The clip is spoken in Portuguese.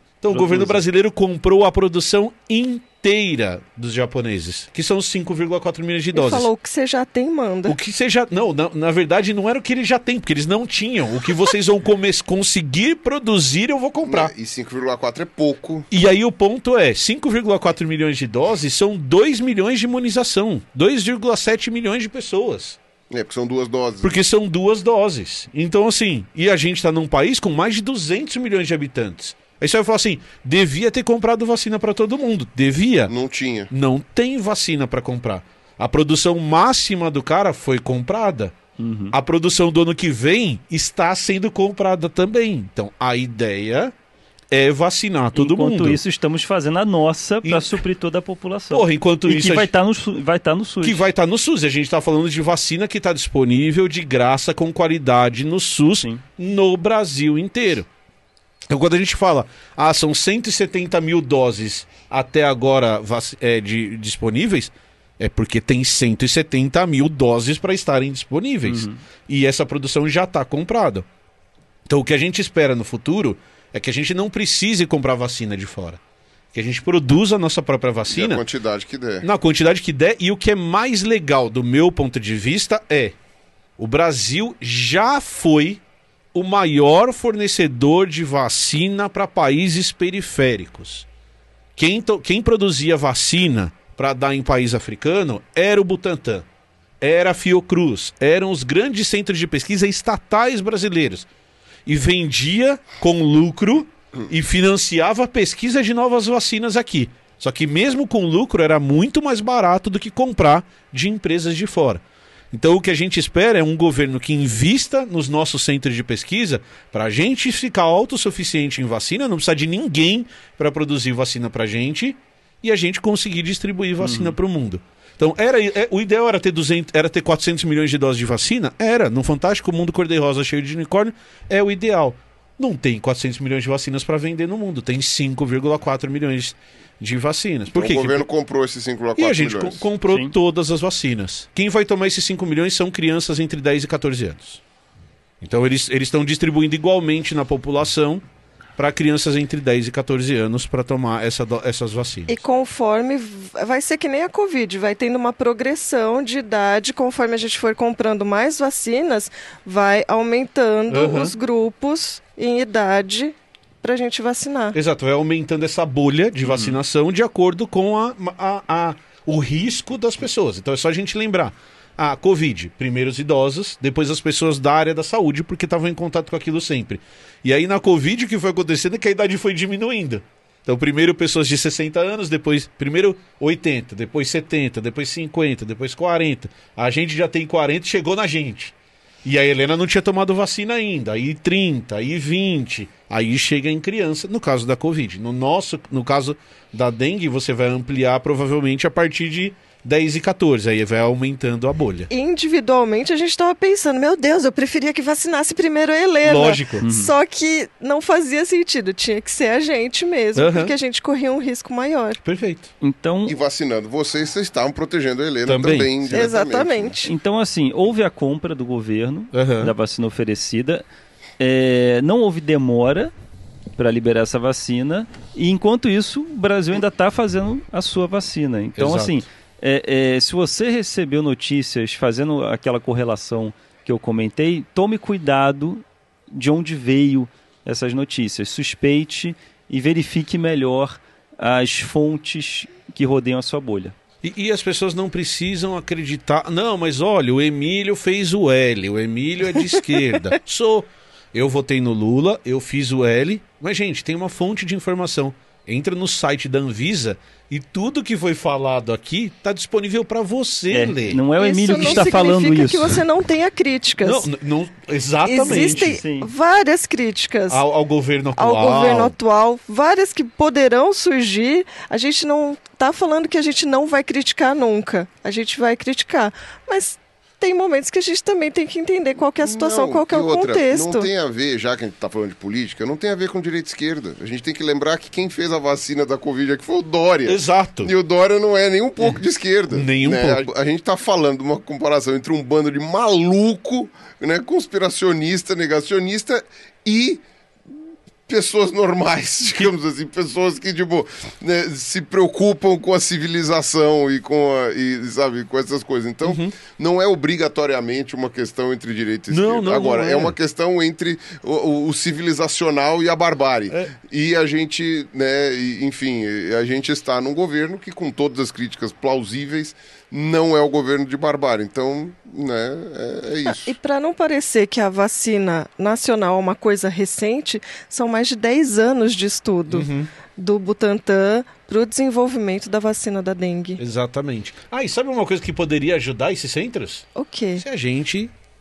Então o Produzem. governo brasileiro comprou a produção inteira dos japoneses, que são 5,4 milhões de Ele doses. falou o que você já tem, manda. O que você já. Não, na, na verdade não era o que eles já têm, porque eles não tinham. O que vocês vão come- conseguir produzir, eu vou comprar. E 5,4 é pouco. E aí o ponto é: 5,4 milhões de doses são 2 milhões de imunização. 2,7 milhões de pessoas. É, porque são duas doses. Porque são duas doses. Então, assim, e a gente tá num país com mais de 200 milhões de habitantes. Aí você vai falar assim: devia ter comprado vacina para todo mundo. Devia. Não tinha. Não tem vacina para comprar. A produção máxima do cara foi comprada. Uhum. A produção do ano que vem está sendo comprada também. Então, a ideia é vacinar todo Enquanto mundo. isso, estamos fazendo a nossa para E- suprir toda a população. Porra, enquanto e isso. que a vai gente- estar no, Su- vai tá no SUS. que vai estar no SUS. A gente está falando de vacina que está disponível de graça, com qualidade no SUS, Sim. no Brasil inteiro. Então, quando a gente fala, ah, são 170 mil doses até agora vac- é, de, disponíveis, é porque tem 170 mil doses para estarem disponíveis. Uhum. E essa produção já está comprada. Então, o que a gente espera no futuro é que a gente não precise comprar vacina de fora. Que a gente produza a nossa própria E a vacina quantidade que der. na quantidade que der. E o que é mais legal do meu ponto de vista é: o Brasil já foi o maior fornecedor de vacina para países periféricos. Quem, to- quem produzia vacina para dar em país africano era o Butantan, era a Fiocruz, eram os grandes centros de pesquisa estatais brasileiros. E vendia com lucro e financiava a pesquisa de novas vacinas aqui. Só que mesmo com lucro era muito mais barato do que comprar de empresas de fora. Então o que a gente espera é um governo que invista nos nossos centros de pesquisa para a gente ficar autossuficiente em vacina, não precisar de ninguém para produzir vacina para a gente e a gente conseguir distribuir vacina Uhum. para o mundo. Então era é, o ideal era ter 200, era ter 400 milhões de doses de vacina, era no fantástico mundo cor-de-rosa cheio de unicórnio é o ideal. Não tem 400 milhões de vacinas para vender no mundo, tem 5,4 milhões de vacinas. Por Então, quê? o Que- governo comprou esses 5,4 e a gente milhões. co- comprou Sim. todas as vacinas. Quem vai tomar esses 5 milhões são crianças entre 10 e 14 anos. Então eles eles estão distribuindo igualmente na população para crianças entre 10 e 14 anos para tomar essa do- essas vacinas. E conforme. Vai ser que nem a Covid, vai tendo uma progressão de idade. Conforme a gente for comprando mais vacinas, vai aumentando Aham. os grupos em idade para a gente vacinar. Exato, vai aumentando essa bolha de vacinação de acordo com a, a- a- o risco das pessoas. Então é só a gente lembrar. A Covid, primeiro os idosos, depois as pessoas da área da saúde, porque estavam em contato com aquilo sempre. E aí na Covid o que foi acontecendo é que a idade foi diminuindo. Então primeiro pessoas de 60 anos, depois primeiro 80, depois 70, depois 50, depois 40. A gente já tem 40, chegou na gente. E a Helena não tinha tomado vacina ainda. Aí 30, aí 20. Aí chega em criança, no caso da Covid. No nosso, no caso da dengue, você vai ampliar provavelmente a partir de 10 e 14. Aí vai aumentando a bolha. Individualmente, a gente estava pensando: meu Deus, eu preferia que vacinasse primeiro a Helena. Uhum. Lógico. Só que não fazia sentido, tinha que ser a gente mesmo, Aham. porque a gente corria um risco maior. Perfeito. Então, E vacinando vocês, vocês estavam protegendo a Helena Também. também. diretamente. né? Exatamente. então, assim, houve a compra do governo Aham. da vacina oferecida. É, não houve demora para liberar essa vacina. E enquanto isso, o Brasil ainda está fazendo a sua vacina. Então, Exato. assim, é, é, se você recebeu notícias fazendo aquela correlação que eu comentei, tome cuidado de onde veio essas notícias. Suspeite e verifique melhor as fontes que rodeiam a sua bolha. E, e as pessoas não precisam acreditar. Não, mas olha, o Emílio fez o L. O Emílio é de esquerda. Sou. Eu votei no Lula, eu fiz o L. Mas, gente, tem uma fonte de informação. Entra no site da Anvisa e tudo que foi falado aqui tá disponível para você É, ler. não é o Emílio que não está falando significa isso. que você não tenha críticas. Não, n- não- exatamente. Existem Sim. Ah, várias críticas Ao, ao governo ao atual. governo atual, várias que poderão surgir. A gente tá não está falando que a gente não vai criticar nunca. A gente vai criticar. Mas tem momentos que a gente também tem que entender qual que é a situação, Não, qual que é e o outra, contexto. Não tem a ver, já que a gente está falando de política, não tem a ver com direita e esquerda. A gente tem que lembrar que quem fez a vacina da Covid aqui foi o Dória. Exato. Uhum. E o Dória não é nem um pouco de esquerda. Nem um né? pouco. A, a gente tá falando de uma comparação entre um bando de maluco, né, conspiracionista, negacionista e pessoas normais, digamos assim, pessoas que tipo né, se preocupam com a civilização e com a, e, sabe com essas coisas. Então, Uhum. não é obrigatoriamente uma questão entre direita e Não, esquerda. não, Agora não é. é. uma questão entre o, o- o civilizacional e a barbárie. É. E a gente, né, e- enfim, e a gente está num governo que, com todas as críticas plausíveis, não é o governo de barbárie. Então, né, é, é isso. E para não parecer que a vacina nacional é uma coisa recente, são mais de 10 anos de estudo Uhum. do Butantan para o desenvolvimento da vacina da dengue. Exatamente. Ah, e sabe uma coisa que poderia ajudar esses centros? É. O quê? Se a gente